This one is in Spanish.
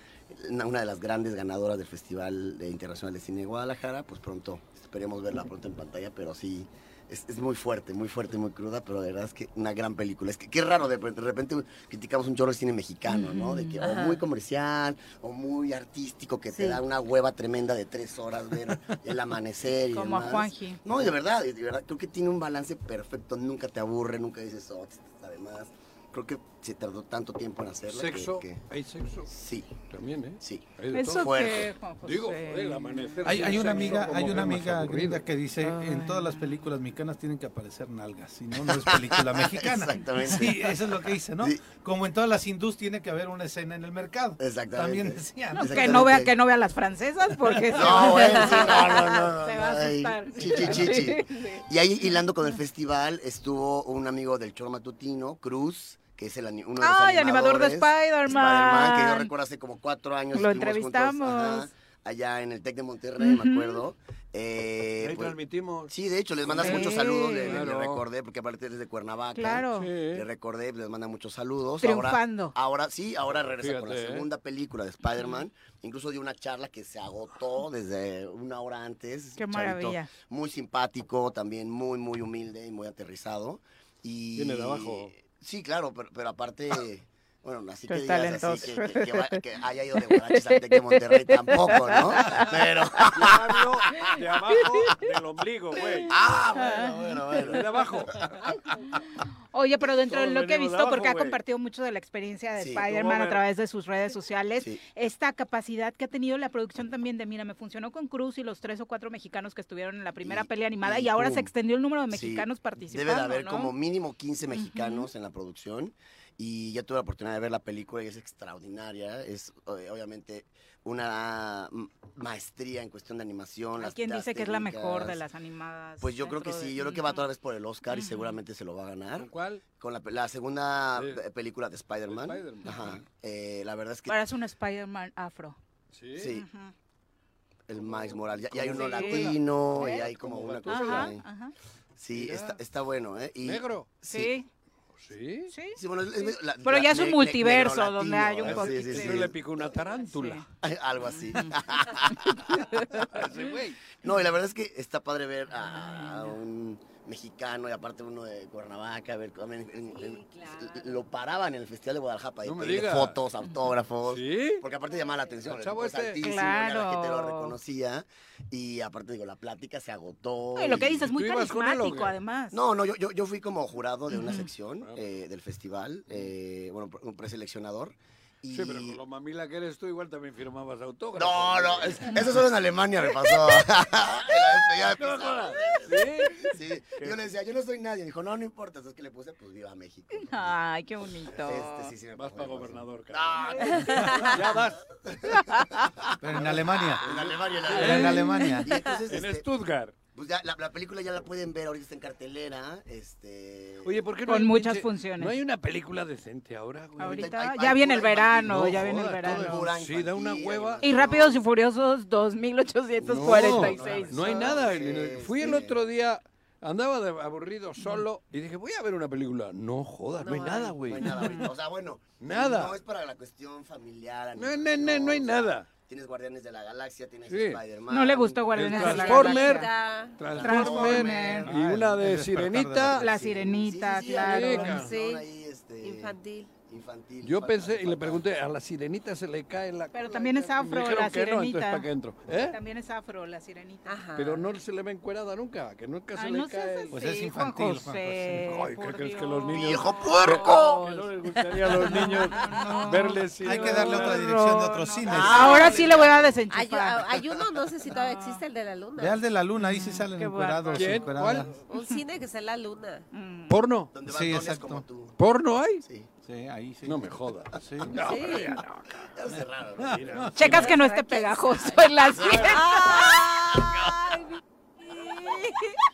una de las grandes ganadoras del Festival Internacional de Cine de Guadalajara, pues pronto, esperemos verla pronto en pantalla, pero sí, es, es muy fuerte, muy fuerte, muy cruda, pero de verdad es que una gran película. Es que qué raro, de, de repente criticamos un chorro de cine mexicano, ¿no? De que o Ajá. muy comercial, o muy artístico, que te da una hueva tremenda de tres horas ver el amanecer y Como a. Juanji. No, de verdad, de verdad, creo que tiene un balance perfecto, nunca te aburre, nunca dices, oh, además. Creo que se tardó tanto tiempo en hacerla. ¿Sexo? que- ¿Hay sexo? Sí. También, ¿eh? Sí. Hay de Eso José. Digo, el amanecer. Hay, hay una amiga, hay que una amiga gringa que dice en todas las películas mexicanas tienen que aparecer nalgas, si no, no es película mexicana. Exactamente. Sí, eso es lo que dice, ¿no? Como en todas las hindús tiene que haber una escena en el mercado. Exactamente. También decían. No, que no vea que no vea las francesas porque No, bueno, sí, no, no, no, se va a asustar. chichi, chichi. Sí. Y ahí hilando con el festival estuvo un amigo del Choro Matutino, Cruz, que es el uno de los Ay, animador de Spider-Man. que yo recuerdo hace como cuatro años. Lo estuvimos juntos, entrevistamos. ajá, allá en el TEC de Monterrey, me acuerdo. Eh, Ahí pues, transmitimos. Sí, de hecho, les mandas Sí. muchos saludos, le, recordé, porque aparte él es de Cuernavaca. Claro. Sí. Le recordé, les manda muchos saludos. Triunfando. Ahora, ahora sí, ahora regresa con la ¿eh? segunda película de Spider-Man. Incluso dio una charla que se agotó desde una hora antes. Qué Chavito maravilla. Muy simpático, también muy, muy humilde y muy aterrizado. Y... Viene de abajo. Sí, claro, pero, pero aparte... Bueno, así que digas así, que, que- que va- que haya ido de guaraches de Monterrey tampoco, ¿no? Pero... Hablo de abajo del ombligo, güey. Ah, bueno, bueno, bueno. De abajo. Oye, pero dentro de lo que he visto, abajo, porque ha compartido mucho de la experiencia de Sí. Spider-Man ¿Cómo a través de sus redes sociales, Sí. esta capacidad que ha tenido la producción también de, mira, me funcionó con Cruz y los tres o cuatro mexicanos que estuvieron en la primera Y- peli animada y, y ahora se extendió el número de Sí, mexicanos participando, Debe de haber ¿no? como mínimo 15 mexicanos en la producción y ya tuve la oportunidad de ver la película y es extraordinaria. Es eh, obviamente una maestría en cuestión de animación. Hay las- quien dice que es la mejor de las animadas. Pues yo creo que sí, yo creo que va otra vez por el Oscar y seguramente se lo va a ganar. ¿Con cuál? Con la, segunda Sí. película de Spider-Man. Spider-Man. Ajá. Eh, la verdad es que Ahora es un Spider-Man afro. Sí. Sí. El Max Morales. Y hay ¿Cómo uno latino, y hay como una cosa. Ajá, ahí. ajá. Sí, está, está bueno, ¿eh? Y- ¿Negro? Sí. ¿Sí? Sí, bueno, es- es- la- Pero la- ya es un ne- multiverso donde hay un poquito. Sí, sí, sí. Le pico una tarántula. Algo así. No, y la verdad es que está padre ver a, a un mexicano y aparte uno de Cuernavaca, ver también en- en- lo paraban en el Festival de Guadalajara No digas. fotos, autógrafos. ¿Sí? Porque aparte llamaba la atención. El el chavo este. altísimo, ya la gente lo Claro. reconocía. Y aparte, digo, la plática se agotó. Y lo que y- dices, muy ¿Tú ibas con él o carismático además. No, no, yo, yo, yo fui como jurado de una sección eh, del festival, eh, bueno, un preseleccionador. Y... Sí, pero con lo mamila que eres tú, igual también firmabas autógrafos. No, no, es- eso solo en Alemania me pasó. en la despedida de Pizarro. ¿Sí? Sí, yo le decía, yo no soy nadie. Dijo, no, no importa. Entonces que le puse, pues viva México. Ay, qué bonito. Este, sí, sí, me Vas para gobernador, Ah, Ya vas. Pero en Alemania. En Alemania, en Era en Alemania. Y entonces, En este, Stuttgart. Pues ya, la, la película ya la pueden ver, ahorita está en cartelera. Este... Oye, ¿por qué no Con hay muchas pinche- funciones. No hay una película decente ahora, güey. Ahorita, hay- ya hay viene el verano, ya no viene el verano. Sí, da una hueva. Y Rápidos y Furiosos 2846. No hay nada. Sí, Fui el sí. otro día, andaba de aburrido solo y dije, voy a ver una película. No jodas, no, hay nada, güey. No hay nada ahorita. O sea, bueno. Nada. No es para la cuestión familiar. No, no, no, no hay o sea, nada. Tienes Guardianes de la Galaxia, tienes Sí. Spider-Man. No le gustó Guardianes de la Transformer. Galaxia. Transformer. Transformer. Y una de Sirenita. La sirenita, Sí, sí, sí, claro. Sí, ahí, este, Infantil. Infantil. Yo pensé y le pregunté, a la sirenita se le cae la Pero también es afro, dijeron la que no, entonces sirenita. ¿para qué entro? ¿Eh? También es afro, la sirenita. Ajá. Pero no se le ve encuerada nunca, que nunca se Ay, le no cae. así, Pues es Juan infantil, Juan José, Ay, ¿qué crees que los niños- ¡Viejo puerco! Que no les gustaría a los niños verles Hay que darle otra dirección de otros cines. Ahora sí le voy a Hay, desenchufar. hay uno, no sé si todavía existe, el de la luna. Ve al de la luna, ahí sí salen Qué encuerados, ¿Quién? encueradas. Un cine que en la luna. Mm. ¿Porno? Sí, exacto. ¿Porno hay? Sí. Sí, ahí sí. No me jodas. Sí. No, Sí. pero ya no. Ya sé raro, ¿no? Mira. Checas que no esté pegajoso en la sien. Ay, mi-